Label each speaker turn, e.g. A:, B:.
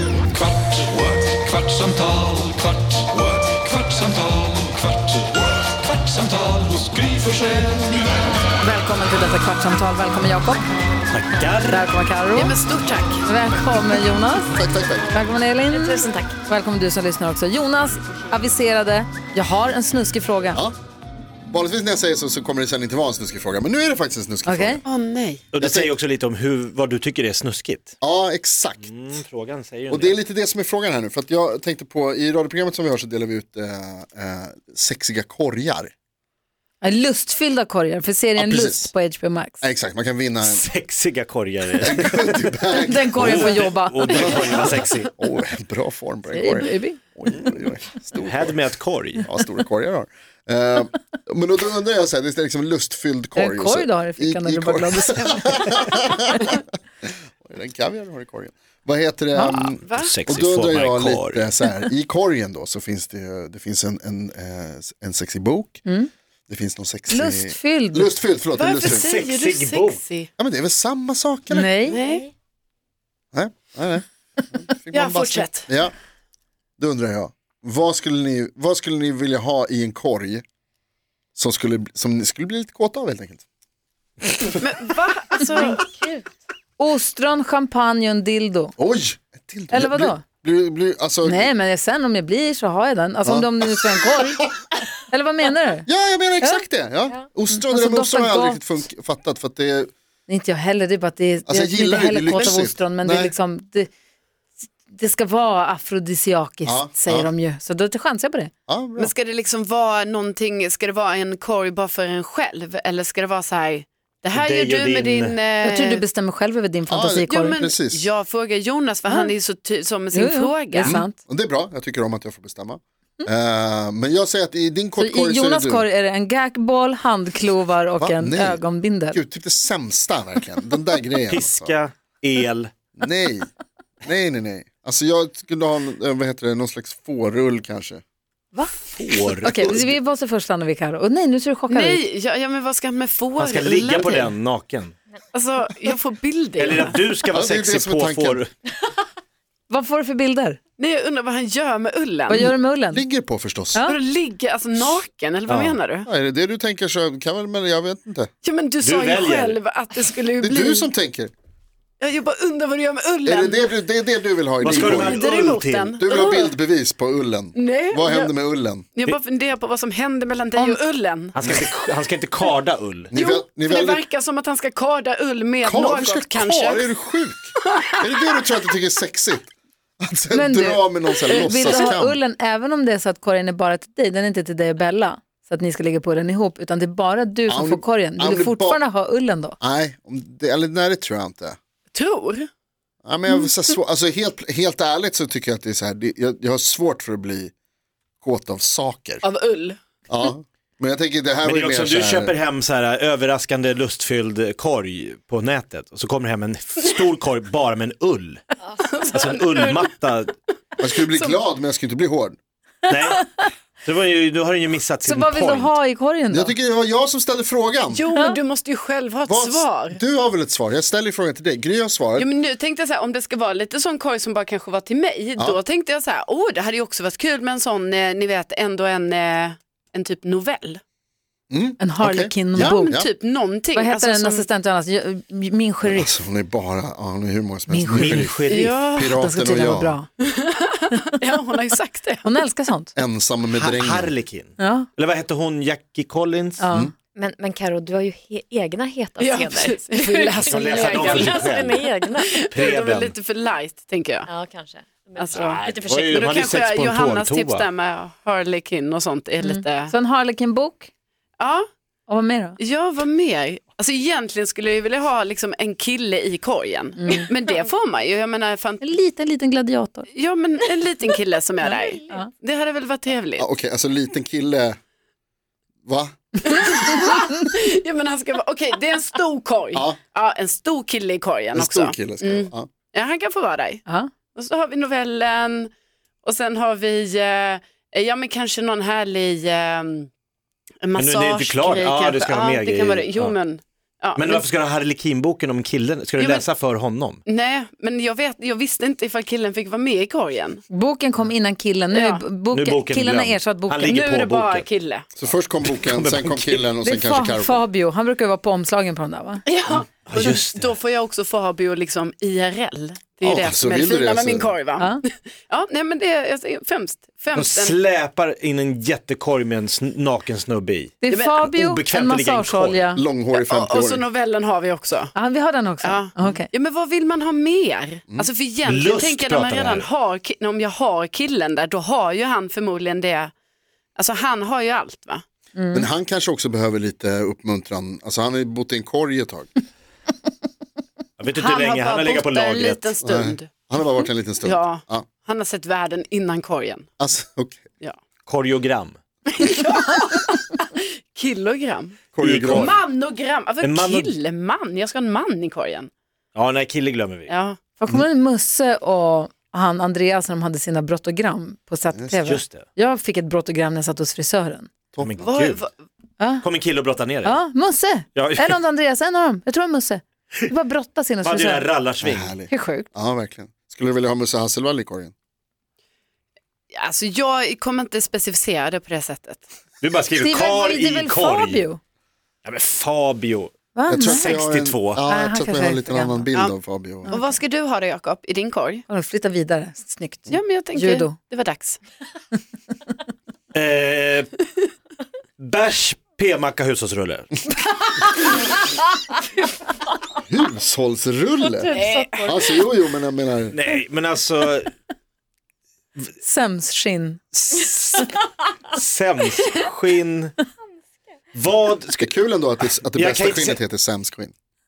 A: Kvart, what? kvartsamtal, kvart, what? kvartsamtal, kvart, what? kvartsamtal hos Gry Forssell med vänner.
B: Välkommen till detta kvartsamtal. Välkommen Jakob.
C: Tackar.
B: Välkommen Karo.
D: Ja, men stort tack.
B: Välkommen Jonas.
D: Tack, tack, tack.
B: Välkommen Elin.
D: Tusen tack.
B: Välkommen du som lyssnar också. Jonas aviserade, jag har en snuskig fråga.
E: Ja. Vanligtvis när jag säger så, så kommer det sen inte vara en snuskig fråga, men nu är det faktiskt en snuskig
B: Okej?
E: fråga.
D: Åh nej.
C: Och det säger också lite om hur, vad du tycker är snuskigt.
E: Ja, exakt.
C: Mm, frågan säger ju en
E: Och det är
C: del.
E: lite det som är frågan här nu, för att jag tänkte på, i radioprogrammet som vi har så delar vi ut eh, eh, sexiga korgar.
B: Ja, Lustfyllda korgar för serien
E: Ja,
B: Lust
E: precis.
B: på HBO Max.
E: Eh, exakt, man kan vinna en
C: Sexiga korgar. är det.
E: goodiebag.
B: Den korgen får jobba.
C: Och den korgen var sexig.
E: Åh, bra form på en
B: Hej,
E: korg.
B: baby.
E: Oj, oj, oj. Stor
C: Head
E: korg.
C: med ett korg.
E: Ja, stora korgar har. Eh, men då undrar jag, så här, det är liksom en lustfylld
B: Det
E: korg.
B: är en
E: och så-
B: korg du har i fickan när du bara
E: korg-
B: glad och sämre.
E: Är det en kaviar du har i korgen? Vad heter det? um,
D: Va?
E: Och
C: Sexy
E: då undrar
C: formar
E: jag
C: en korg.
E: lite så här, i korgen då så finns det, ju- det finns en, en, eh, en sexig bok, det finns någon sexig...
B: Mm. Lustfylld.
E: Lustfylld, förlåt.
D: Varför
E: lustfylld.
D: säger du
C: Sexig bok.
D: sexy?
E: Ja men det är väl samma sak eller?
B: Nej.
D: Nej.
E: Nej, nej, nej. Fick
D: Ja,
E: man bara-
D: fortsätt.
E: Ja, då undrar jag, vad skulle, ni, vad skulle ni vilja ha i en korg som, skulle, som ni skulle bli lite kåta av helt enkelt?
D: Men va? Alltså,
B: Ostron, champagne och en dildo.
E: Oj! Ett till.
B: Eller vadå?
E: Blir, blir, blir, alltså,
B: Nej, men sen om jag blir så har jag den. Alltså om de nu ska ha en korg. Eller vad menar du?
E: Ja, jag menar exakt det. Ja.
B: Alltså,
E: Ostron, det där med ostron har jag
B: doftar
E: aldrig riktigt funk- fattat. För att det är,
B: Nej, Inte jag heller, det är bara att det är,
E: jag
B: jag är inte
E: Alltså, gillar det, det är
B: heller kåt av
E: lyxigt.
B: ostron men det är
E: Nej.
B: liksom, det, det ska vara afrodisiakiskt
E: Ja,
B: säger
E: ja.
B: de ju. Så då chansar jag på det.
E: ja, bra.
D: men ska det liksom vara någonting, ska det vara en korg bara för en själv? Eller ska det vara så här, det här
C: Det
D: gör
C: är ju
D: du med
C: din-
D: din... eh,
B: Jag tror du bestämmer själv över din
D: Jo,
B: fantasikorg.
D: men
E: Precis.
D: jag frågar Jonas för han är ju så ty- som med sin
B: Jo, jo, Det
D: fråga.
B: är sant.
E: Och det är bra, jag tycker om att jag får bestämma. Eh, men jag säger att i din
B: Så
E: kortkorg
B: I
E: så är det
B: Jonas
E: du.
B: korg är det en gackboll, handklovar och
E: Va?
B: en
E: Nej.
B: ögonbindel.
E: Gud, typ det sämsta verkligen. Den där grejen. alltså.
C: Piska, el.
E: Nej, nej, nej, nej. Alltså jag skulle ha en, eh, vad heter det, någon slags fårull kanske.
B: Va?
C: Hår.
B: Okej, vi måste först stanna vid Karo. Och nej, nu ser du chockad ut.
D: Nej, ja, ja men vad ska han med fårullar
C: Han ska ligga på
D: till?
C: den naken.
D: Alltså, jag får bilder.
C: Eller att du ska vara
E: Ja, det är det
C: sexig
E: som är
C: på
E: tanken.
C: får.
B: Vad får du för bilder?
D: Nej, jag undrar vad han gör med ullen.
B: Vad gör du med ullen?
E: Ligger på förstås.
B: Ja.
E: Ja.
D: Vadå ligga, alltså naken eller vad
C: Ja.
D: menar du?
E: är det det du tänker så kan väl, men jag vet inte.
D: Ja men du, sa ju
C: väljer.
D: själv att det skulle ju
E: Det är
D: bli...
E: du som tänker.
D: Ja, Jag bara undrar vad du gör med ullen.
E: Är det, det, du- det är det du vill ha i
C: Vad
E: din
C: ska du
E: korg?
C: med
D: Vrider
C: ull
D: emot
C: till?
D: den.
E: Du vill ha
D: Ugh.
E: bildbevis på ullen.
D: Nej,
E: Vad händer
D: jag-
E: med ullen?
D: Jag bara funderar på vad som händer mellan dig och ullen.
C: Han ska inte, han ska inte karda ull.
E: Ni
D: Jo,
E: väl- ni
D: för det
E: väljer-
D: verkar som att han ska karda ull med
E: Karl, varför
D: något
E: ska
D: kanske.
E: Karl, är du sjuk? är det det du tror att du tycker är sexigt? Att sen
B: Men du,
E: dra med någon sån här
B: Eh, Vill du ha
E: låtsaskam?
B: ullen även om det är så att korgen är bara till dig, den är inte till dig och Bella, så att ni ska ligga på ullen ihop, utan det är bara du som
E: om-
B: får korgen.
E: om
B: Vill du
E: det
B: fortfarande ha ullen då?
E: Nej, om det, eller nej det tror jag inte.
D: Tror?
E: Ja, men jag, vill säga så, alltså, helt, helt ärligt så tycker jag att det är så här, det, jag, jag har svårt för att bli kåt av saker.
D: Av ull.
E: Ja. Men jag tänker det här
C: Men
E: var
C: det
E: ju
C: är
E: mer
C: också, du
E: så här,
C: köper hem så här överraskande lustfylld korg på nätet och så kommer det hem en stor korg bara med en ull. Alltså en ullmatta.
E: jag skulle bli glad men jag skulle inte bli hård.
C: Nej, så det var ju, du har ju missat
B: Så
C: sin
B: vad vill
C: point.
B: du ha i korgen då?
E: Jag tycker det var jag som ställde frågan.
D: Jo, men du måste ju själv ha ett
E: Vad-
D: svar.
E: Du har väl ett svar? Jag ställer ju frågan till dig. Gry har svaret.
D: Ja, men nu tänkte jag så här, om det ska vara lite sån korg som bara kanske var till mig, då tänkte jag så här, åh, det hade ju också varit kul med en sån, eh, ni vet, ändå en, eh, en typ novell.
B: En
E: Ja,
B: Harlequin-bok.
E: men-
D: Typ någonting.
B: Vad heter
D: alltså,
B: den,
D: som-
B: assistent Jonas? Ju- Min sheriff.
E: Alltså, hon är bara, ja, hon är hur många som helst.
B: Min
C: Min
E: Min
C: sheriff.
D: Ja,
B: Den ska
E: Piraten och
B: tydligen vara
E: jag,
B: bra.
D: ja, hon har ju sagt det.
B: Hon älskar sånt.
E: ensam med
C: Ha-
E: drängen.
C: Harlekin.
B: Ja.
C: Eller vad hette hon, Jackie Collins?
B: Ja.
E: Mm.
F: Men, men Karo, du har ju he- egna heta
D: Ja,
F: scener.
D: precis. Vi får ju
C: Du
D: läsa
C: får
D: om
C: läsa dem för dig
F: Alltså
C: själv.
F: dina egna.
D: De är
C: Preben.
D: lite för light, tänker jag.
F: Ja, kanske. Men,
D: Alltså,
F: lite
C: det var ju-
D: Men
F: försiktigt.
D: då
C: man hade sex
D: kanske
C: på en
D: Johannas
C: tårtoa.
D: tips där med Harley Quinn och sånt är lite...
B: Så en Harlequin-bok.
D: Ja,
B: Och vad mer då?
D: ja, vad mer? Alltså egentligen skulle jag ju vilja ha liksom en kille i korgen. Men det får man ju. Jag menar, fan...
B: En liten, liten gladiator.
D: Ja, men en liten kille som är där. Det hade väl varit trevligt.
E: Ja, Okej, alltså liten kille. Va?
D: Ja, men han ska vara... Okej, det är en stor korg.
E: Ja.
D: Ja, en stor kille i korgen
E: En
D: också.
E: stor kille ska
D: Mm.
E: jag ja.
D: Ja, han kan få vara där.
B: Ja.
D: Och så har vi novellen och sen har vi, eh, ja men kanske någon härlig eh,
C: nu är det inte klart.
D: massagegrej.
C: Ja,
D: kanske.
C: det ska vara mer
D: det kan vara det.
C: grejer.
D: Jo
C: Ja.
D: men Ja,
C: Men varför ska du ha Harlekinboken om killen? Ska du
D: Jo, men-
C: läsa för honom?
D: Nej, men jag, vet, jag visste inte ifall killen fick vara med i korgen.
B: Boken kom innan killen. Nu,
D: Ja.
B: är boken,
C: Nu är boken
B: killen har
C: glömd.
B: ersatt boken.
C: Han ligger
D: Nu
C: på
D: är det bara
C: boken.
D: kille.
E: Så först kom boken, sen kom killen och
B: det
E: sen kanske
B: är Fa-
E: Carro.
B: Fabio, han brukar ju vara på omslagen på de där va?
D: Ja, och då,
C: just det.
D: då får jag också Fabio liksom IRL. Det är
E: Ja,
D: ju det
E: så
D: som är det
E: vill du
D: fina
E: det,
D: med min
E: så-
D: korg va? Ja,
B: Ja.
D: nej men det är jag säger, främst,
C: De
D: främst en,
C: släpar in en jättekorg med en sn- naken snubbe i.
B: Det är
D: men-
B: Fabio,
C: Obekvämt
B: en
C: att ligga i en korg.
B: massageolja.
E: Långhårig
D: och, och så
E: 50-åring.
D: novellen har vi också.
B: Ja, vi har den också.
D: Ja.
B: Okej.
D: Ja men vad vill man ha mer? Alltså för egentligen
C: Mm. Lust
D: tänker jag när man
C: pratar vi
D: redan
C: här.
D: har, ki- om jag har killen där, då har ju han förmodligen det, alltså han har ju allt va?
E: Men han kanske också behöver lite uppmuntran. Alltså han har ju bott i en korg ett tag.
C: Jag vet inte
D: Han
C: hur länge,
D: har
C: han har
D: bara
C: legat på
D: bott där en
C: lagret.
D: liten stund.
E: Han har bara varit en liten stund.
D: Ja.
E: ja.
D: Han har sett världen innan korgen.
E: Alltså, okej.
D: Ja.
C: Koreogram.
D: Kilogram.
E: Koreograf.
C: Korg.
D: Manogram. Varför
C: En man och-
D: kille, man? Jag ska ha en man i korgen.
C: Ja, nej, kille glömmer vi.
D: Ja.
B: Var kommer mm. Musse och han Andreas när de hade sina brottogram på Satt-TV?
C: Just det.
B: Jag fick ett brottogram när jag satt hos frisören.
C: Men
D: Var,
C: gud.
D: var,
C: Kom en kille och brottade ner dig.
B: Ja, Musse!
C: Ja.
B: Eller om det var Andreas, en av dem. Jag tror det var Musse. Det bara brottas in hos
C: Vad hade ju den här
B: frisören.
C: rallarsving.
E: Härligt.
B: Det är sjukt.
E: Ja, verkligen. Skulle du vilja ha Musse Hasselvall i korgen?
D: alltså jag kommer inte specificera det på det sättet.
C: Du bara
B: Det
C: skriver
B: är väl,
C: kar
B: det är väl
C: i korg.
B: Fabio?
C: Ja, men Fabio.
B: Va?
E: Jag tror
B: Nej.
E: att jag har en,
C: 62.
E: ja,
B: han
E: jag tror att
B: kanske
E: jag har
B: är
E: en lite
B: för
E: annan
B: gammal.
E: bild
D: Ja.
E: av Fabio.
D: Och vad ska du ha då Jakob, i din korg?
B: Ja, Flytta vidare, snyggt.
D: Ja men jag tänker,
B: Judo.
D: det var dags.
C: Eh, bärs, p-macka, hushållsrulle.
E: Hushållsrulle?
F: Nej.
E: Alltså jo, jo, men jag menar.
C: Nej, men alltså
B: Sömsskinn.
C: sämsskinn. Vad
E: Det är kul ändå att det, att det
C: Ah, Jag
E: bästa
C: kan inte
E: skinnet
C: se-
E: heter sämskskinn.